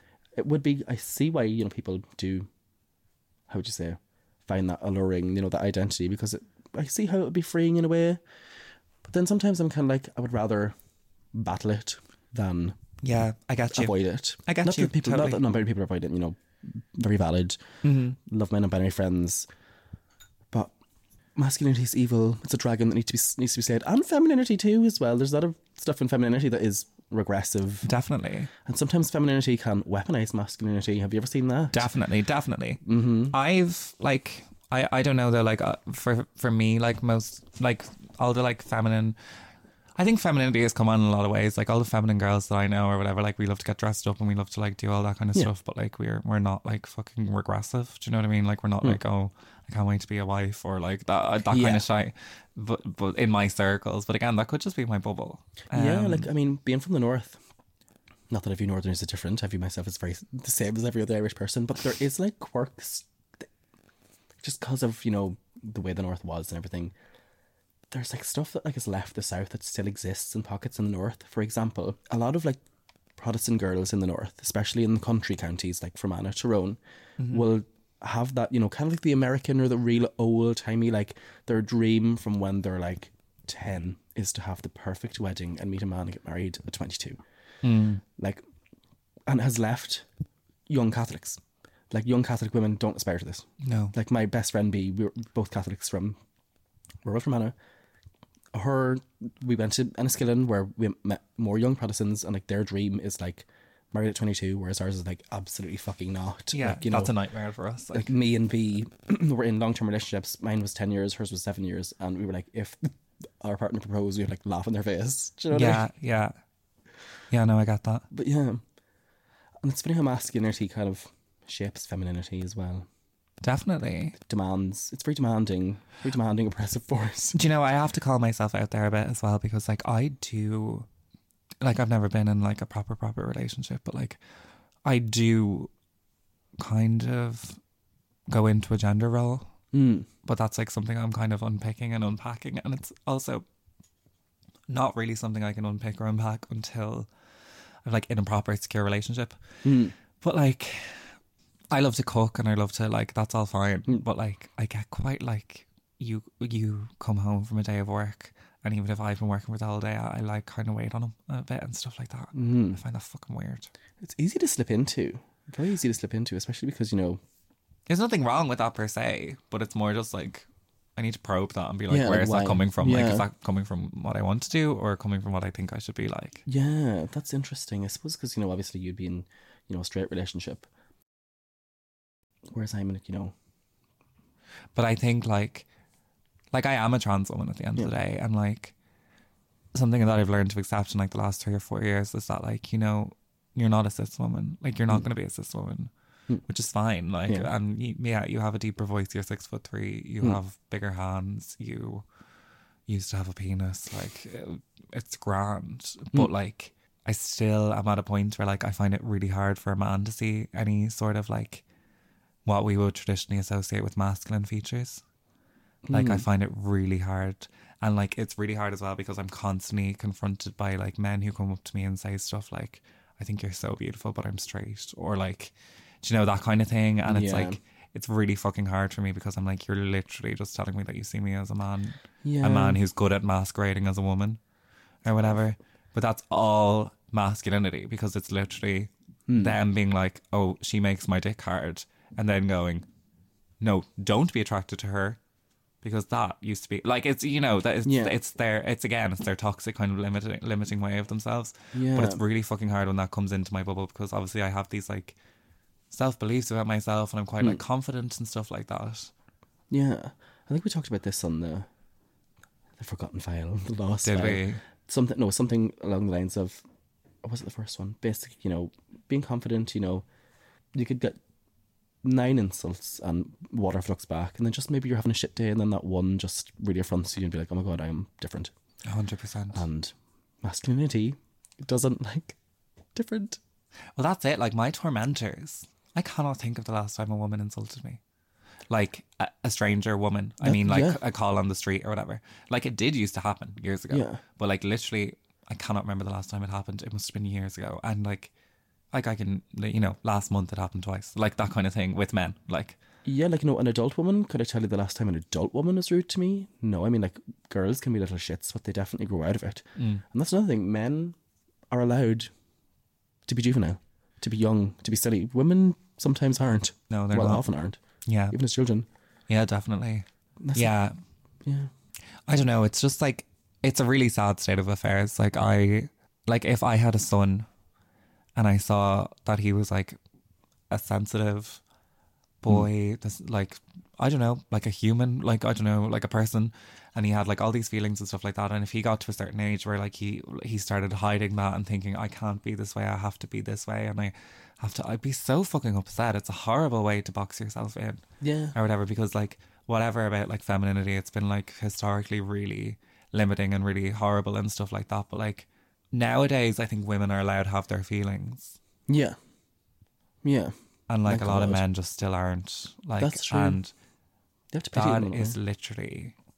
It would be, I see why, you know, people do, how would you say, find that alluring, you know, that identity, because it, I see how it would be freeing in a way. But then sometimes I'm kind of like, I would rather battle it than Yeah, I get you. avoid it. I get not you, That people, totally. Mm-hmm. Not that non-binary people avoid it. You know, very valid. Love my non-binary friends, but masculinity is evil. It's a dragon that needs to be needs to be slayed, and femininity too as well. There's a lot of stuff in femininity that is regressive, Definitely. and sometimes femininity can weaponize masculinity. Have you ever seen that? definitely definitely Mm-hmm. i've like i i don't know though like uh, for for me like most like all the like feminine I think femininity has come on in a lot of ways. Like all the feminine girls that I know or whatever, like we love to get dressed up and we love to like do all that kind of Yeah. stuff. But like we're we're not like fucking regressive. Do you know what I mean? Like we're not like oh I can't wait to be a wife or like that that Hmm. Yeah. kind of shit. But but in my circles, but again that could just be my bubble. yeah, Um, like I mean, being from the north. Not that I view Northerners as different. I view myself as very the same as every other Irish person, but there is like quirks, th- just because of you know the way the North was and everything. There's like stuff that like has left the South that still exists in pockets in the North. For example, a lot of like Protestant girls in the North, especially in country counties like Fermanagh, Tyrone, will have that you know kind of like the American or the real old timey like their dream from when they're like ten is to have the perfect wedding and meet a man and get married at twenty two like and has left young Catholics. Like young Catholic women don't aspire to this. no, Like my best friend B, we were both Catholics from rural Fermanagh. Her we went to Enniskillen where we met more young Protestants and like their dream is like married at twenty two, whereas ours is like absolutely fucking not. yeah, like, you that's know, a nightmare for us. Like, like me and B were in long term relationships. Mine was ten years, hers was seven years, and we were like, if our partner proposed, we'd like laugh in their face. Do you know what I mean? yeah, yeah, yeah. No, I got that. But yeah, and it's funny how masculinity kind of shapes femininity as well. Definitely. Demands. It's very demanding, very demanding, oppressive force. Do you know, I have to call myself out there a bit as well because, like, I do, like, I've never been in, like, a proper, proper relationship, but, like, I do kind of go into a gender role, Mm. but that's, like, something I'm kind of unpicking and unpacking. And it's also not really something I can unpick or unpack until I'm, like, in a proper, secure relationship. hmm, But, like, I love to cook and I love to like that's all fine. But like I get quite like you you come home from a day of work and even if I've been working for the whole day, I, I like kind of wait on him a bit and stuff like that. I find that fucking weird. hmm. It's easy to slip into. Very easy to slip into, especially because you know. There's nothing wrong with that per se, but it's more just like I need to probe that and be like, Yeah, where like, is why? that coming from? Like, Yeah. is that coming from what I want to do or coming from what I think I should be like? Yeah, that's interesting. I suppose because you know, obviously, you'd be in you know a straight relationship, whereas I'm in, you know, But I think like like I am a trans woman at the end of the day and like something that I've learned to accept in like the last three or four years is that like, you know, you're not a cis woman. Like you're not gonna be a cis woman. which is fine. Like, Yeah. and you, yeah, you have a deeper voice. You're six foot three. You have bigger hands. You used to have a penis. Like, it- it's grand. But like, I still am at a point where like I find it really hard for a man to see any sort of like what we would traditionally associate with masculine features. Like I find it really hard. And like it's really hard as well because I'm constantly confronted by like men who come up to me and say stuff like, I think you're so beautiful, but I'm straight or like do you know that kind of thing? And it's Yeah. like it's really fucking hard for me because I'm like, you're literally just telling me that you see me as a man. Yeah. A man who's good at masquerading as a woman or whatever. But that's all masculinity because it's literally Hmm. them being like, oh, she makes my dick hard. And then going, no, don't be attracted to her because that used to be like it's you know that it's, Yeah. it's their it's again it's their toxic kind of limiting limiting way of themselves but it's Yeah. really fucking hard when that comes into my bubble because obviously i have these like self-beliefs about myself and i'm quite like Hmm. confident and stuff like that Yeah, I think we talked about this on the the forgotten file, the lost Did file. we? Something no, something along the lines of what was it the first one? Basic, you know, being confident. You know, you could get nine insults and water flux back, and then just maybe you're having a shit day, and then that one just really affronts you and be like, oh my god, I am different. 100% And masculinity doesn't like different. Well, that's it. Like my tormentors, I cannot think of the last time a woman insulted me. Like a, a stranger woman. I That- mean, like yeah. a call on the street or whatever. Like it did used to happen years ago. Yeah. But like literally, I cannot remember the last time it happened. It must have been years ago. And like, like I can, you know, last month it happened twice. Like that kind of thing with men. Like, Yeah, like you know, an adult woman. Could I tell you the last time an adult woman was rude to me? No, I mean like girls can be little shits, but they definitely grow out of it. Mm. And that's another thing. Men are allowed to be juvenile, to be young, to be silly. Women sometimes aren't. No, they're well, not. often aren't. yeah, Even as children. yeah, definitely. That's- yeah. Yeah. I don't know. It's just like it's a really sad state of affairs. Like I like if I had a son and I saw that he was like a sensitive boy, this like I don't know, like a human, like I don't know, like a person and he had like all these feelings and stuff like that and if he got to a certain age where like he he started hiding that and thinking I can't be this way, I have to be this way and I have to I'd be so fucking upset. It's a horrible way to box yourself in Yeah. or whatever because like whatever about like femininity it's been like historically really limiting and really horrible and stuff like that but like nowadays i think women are allowed to have their feelings Yeah. Yeah. and like Like a lot of what? men just still aren't like That's true. and They have to pity that them. is literally